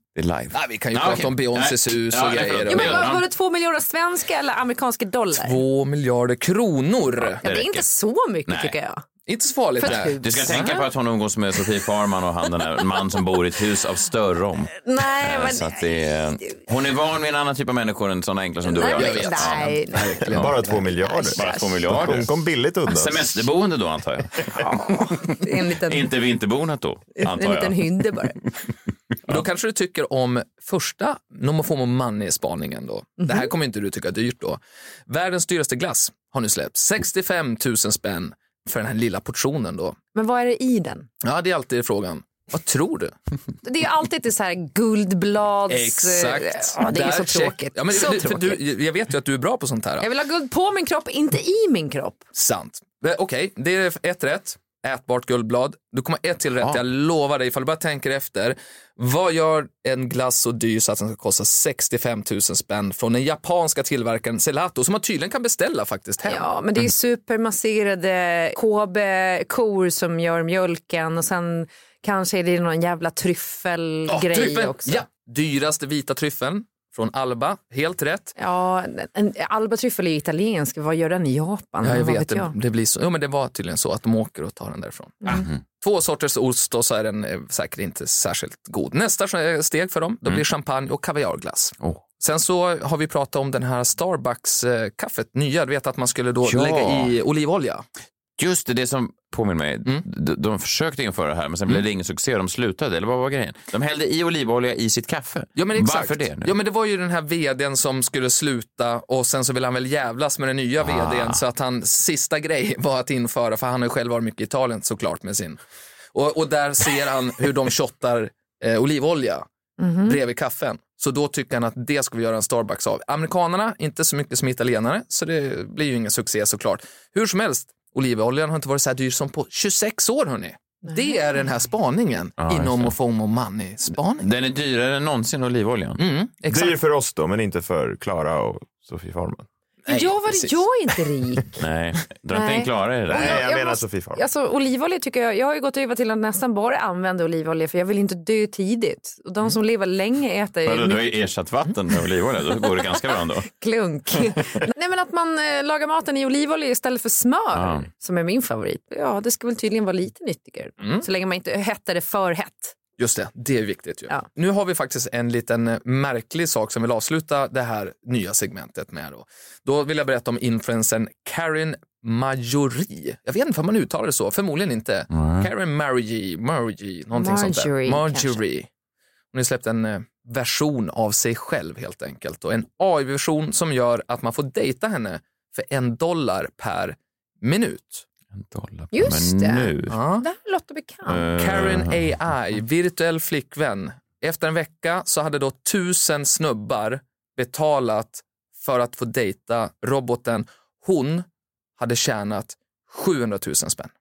Det är live. Nej, vi kan ju Ja, prata okej. om Beyoncés Nej. hus Ja, och nej, grejer. förlåt. Ja, men Ja. var, var det två miljoner svenska eller amerikanska dollar? Två miljarder kronor. Ja, det är inte så mycket Nej. tycker jag. Inte så farligt. För- det här. Du ska tänka på att hon umgås med Sofie Farman och han den där man som bor i ett hus av störrom. Nej, men... Så att det är, hon är van vid en annan typ av människor än sådana enkla som du och jag. Nej, vet. nej, nej. Bara två miljarder. Bara två Hon miljarder. Alltså, kom billigt undan. Semesterboende då antar jag. Det är en liten, Inte vinterbonat då antar en jag. liten hynde bara. Men då kanske du tycker om första Nomofomo Money-spaningen då. Det Mhm. här kommer inte du tycka är dyrt då. Världens dyraste glass har nu släppts. 65 000 spänn för den här lilla portionen då. Men vad är det i den? Ja, det är alltid frågan. Vad tror du? Det är ju alltid till så här guldblads... eh, Exakt. Ja, det är Där ju så check- tråkigt. Ja, men, så du, för tråkigt. du, jag vet ju att du är bra på sånt här. Jag vill ha guld på min kropp, inte i min kropp. Sant. Eh, Okej, det är ett rätt. Ätbart guldblad. Du kommer ha ett till rätt, jag lovar dig. Ifall du bara tänker efter. Vad gör en glass så dyr så att den ska kosta 65 000 spänn från den japanska tillverkaren Gelato som man tydligen kan beställa faktiskt hem. Ja, men det är ju supermasserade KB-kor som gör mjölken och sen kanske är det någon jävla Ja, tryffelgrej tryffeln. också. Ja, dyraste vita tryffeln från Alba. Helt rätt. Ja, en, en, Alba tryffel är ju italiensk, vad gör den i Japan? Ja, jag Vad vet, det, jag? det blir så. Jo, men det var tydligen så att de åker och tar den därifrån. Två sorters ost och så är den eh, säkert inte särskilt god. Nästa eh, steg för dem, då blir champagne och kaviarglass. Åh. Sen så har vi pratat om den här eh, Starbucks-kaffet, nya. Du vet att man skulle då Ja. lägga i olivolja. Just det, det som påminner mig, Mm. de, de försökte införa det här men sen blev det ingen succé och de slutade, eller vad var grejen? De hällde i olivolja i sitt kaffe. Ja, men exakt. Varför det? Nu? Ja, men det var ju den här vdn som skulle sluta och sen så ville han väl jävlas med den Ah. nya vdn så att han sista grej var att införa, för han har ju själv varit mycket i Italien såklart med sin. Och, och där ser han hur de shottar eh, olivolja bredvid kaffen. Så då tycker han att det ska vi göra en Starbucks av. Amerikanerna, inte så mycket som italienare, så det blir ju ingen succé såklart. Hur som helst, olivoljan har inte varit så här dyr som på 26 år hörni. Det är den här spaningen Ja, just inom det. och FOMO money-spaningen. Den är dyrare än någonsin, olivoljan. Mm, exakt. Dyr för oss då, men inte för Klara och Sofie Farman. Men Nej, jag, var, precis. jag är inte rik. Nej, dra inte Nej. in Klara i det där. Nej, jag, jag menar måste- Sofie Farman. Alltså, olivolja tycker jag, jag har ju gått över till att nästan bara använda olivolja för jag vill inte dö tidigt. Och de som lever länge äter Vadå, du mycket har ju ersatt vatten med olivolja, då går det ganska bra ändå. klunk. Nej men att man eh, lagar maten i olivolja istället för smör Ja. som är min favorit. Ja det ska väl tydligen vara lite nyttigare. Så länge man inte hettar det för hett. Just det, det är viktigt ju. Ja. Nu har vi faktiskt en liten eh, märklig sak som vill avsluta det här nya segmentet med. Då, då vill jag berätta om influensen Karin Majori. Jag vet inte om man uttalar det så, förmodligen inte. Karin Marjorie, Marjorie, någonting sånt där. Marjorie, Marjorie. Hon har släppt en eh, version av sig själv helt enkelt. Och en AI-version som gör att man får dejta henne för en dollar per minut. En dollar per Just det. minut. Ja. Det här låter bekant. Eh, Karen AI, virtuell flickvän. Efter en vecka så hade då tusen snubbar betalat för att få dejta roboten. Hon hade tjänat 700 000 spänn.